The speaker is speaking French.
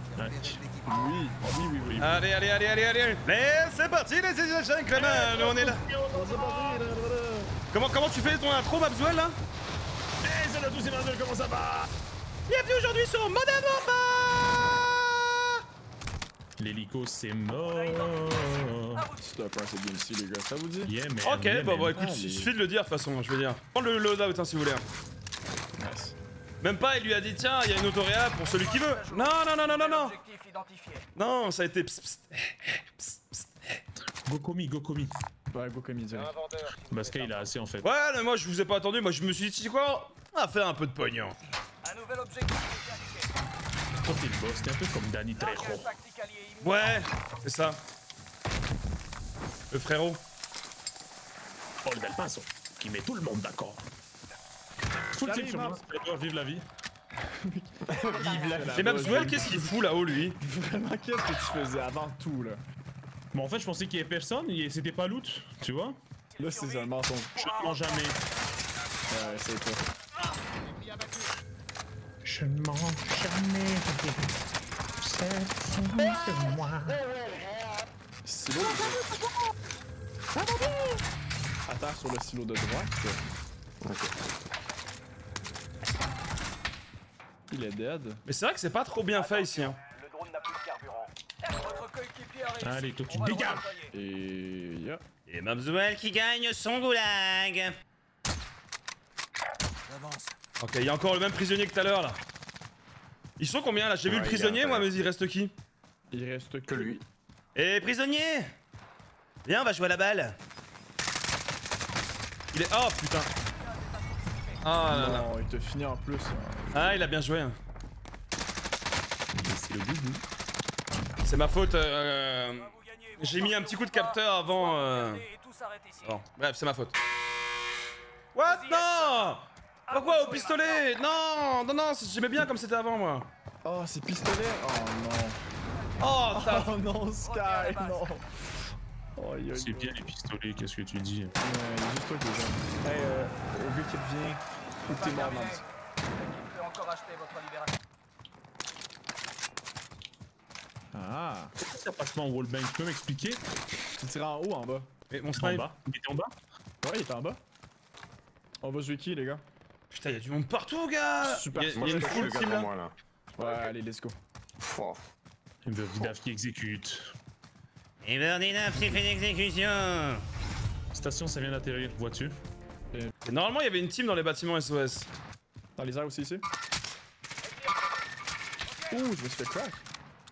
Ouais. Oui, oui, oui, oui. Allez, allez, allez, allez, allez Mais c'est parti les Clément Nous, on est là Comment, comment tu fais ton intro, Mabzuel, là? Hey, c'est la douce Emmanuel, comment ça va? Bienvenue aujourd'hui sur Modern Warfare L'hélico, c'est mort. Stop, hein, c'est bien ici, les gars, ça vous dit? Yeah, man. Ok, yeah, bah, man. bah écoute, il suffit de le dire de toute façon, je veux dire. Prends le loadout hein, si vous voulez. Nice. Même pas, il lui a dit tiens, il y a une autoréa pour celui qui veut. Non, non, non, non, non, non. Non, ça a été psst, psst, psst, psst. Gokomi, Gokomi. Ouais, go comme il dit. Bah, il a assez en fait. Ouais, mais moi je vous ai pas attendu, moi je me suis dit, tu sais quoi? On va faire un peu de pognon. Un nouvel objectif est indiqué. Toi, t'es le boss, t'es un peu comme Danny Trejo. tactique allié imminent. Ouais, c'est ça. Le frérot. Paul Del Paso, qui met tout le monde d'accord. Full team J'arrive, sur moi, Mars. Spider, vive la vie. Vive la Et Maxwell, qu'est-ce qu'il fout là-haut lui? Vraiment, qu'est-ce que tu faisais avant tout, là? Bon, en fait, je pensais qu'il y avait personne, et c'était pas loot, tu vois? Là, c'est un mensonge. Je ne mens jamais. Ouais, c'est toi. Je ne mens jamais. C'est de moi. Silo de Attends sur le silo de droite. Il est dead. Mais c'est vrai que c'est pas trop bien fait ici. Hein. Le drone n'a plus de carburant. Votre coéquipier. Allez, toi, tu dégages. Et... Yeah. Et qui gagne son goulag. Ok, il y a encore le même prisonnier que tout à l'heure là. Ils sont combien là? J'ai vu le prisonnier, moi, mais il reste qui? Il reste Que lui. Eh prisonnier Viens, on va jouer à la balle. Il est. Oh putain Ah là là. Non, il te finit en plus. Ah, il a bien joué. hein. C'est le boubou. C'est ma faute. euh, J'ai mis un petit coup de capteur avant. euh. Bon, bref, c'est ma faute. What? Non Pourquoi au pistolet? Non, non, non, j'aimais bien comme c'était avant moi. Oh, c'est pistolet? Oh non. Oh. Oh non, Sky, non. Oh, C'est bien les pistolets, qu'est-ce que tu dis? Ouais, il y a juste toi qui les aime. Hey, euh, ou t'es mort, encore acheter votre libération. Ah. Ça passe pas en wallbang, tu peux m'expliquer? Tu tires en haut ou en bas? Mais mon En snipe. bas Il était en bas? Ouais, il est en bas. On va jouer qui, les gars? Putain, y'a du monde partout, gars Super Y'a une suis full le gars team devant là. moi, là. Ouais, allez, let's go. Pouah. Vidaf qui exécute. Et Bernina qui fait l'exécution Station, ça vient d'atterrir, vois-tu? Et Normalement, il y avait une team dans les bâtiments SOS. Dans les airs aussi, ici? Ouh, je me suis fait crack.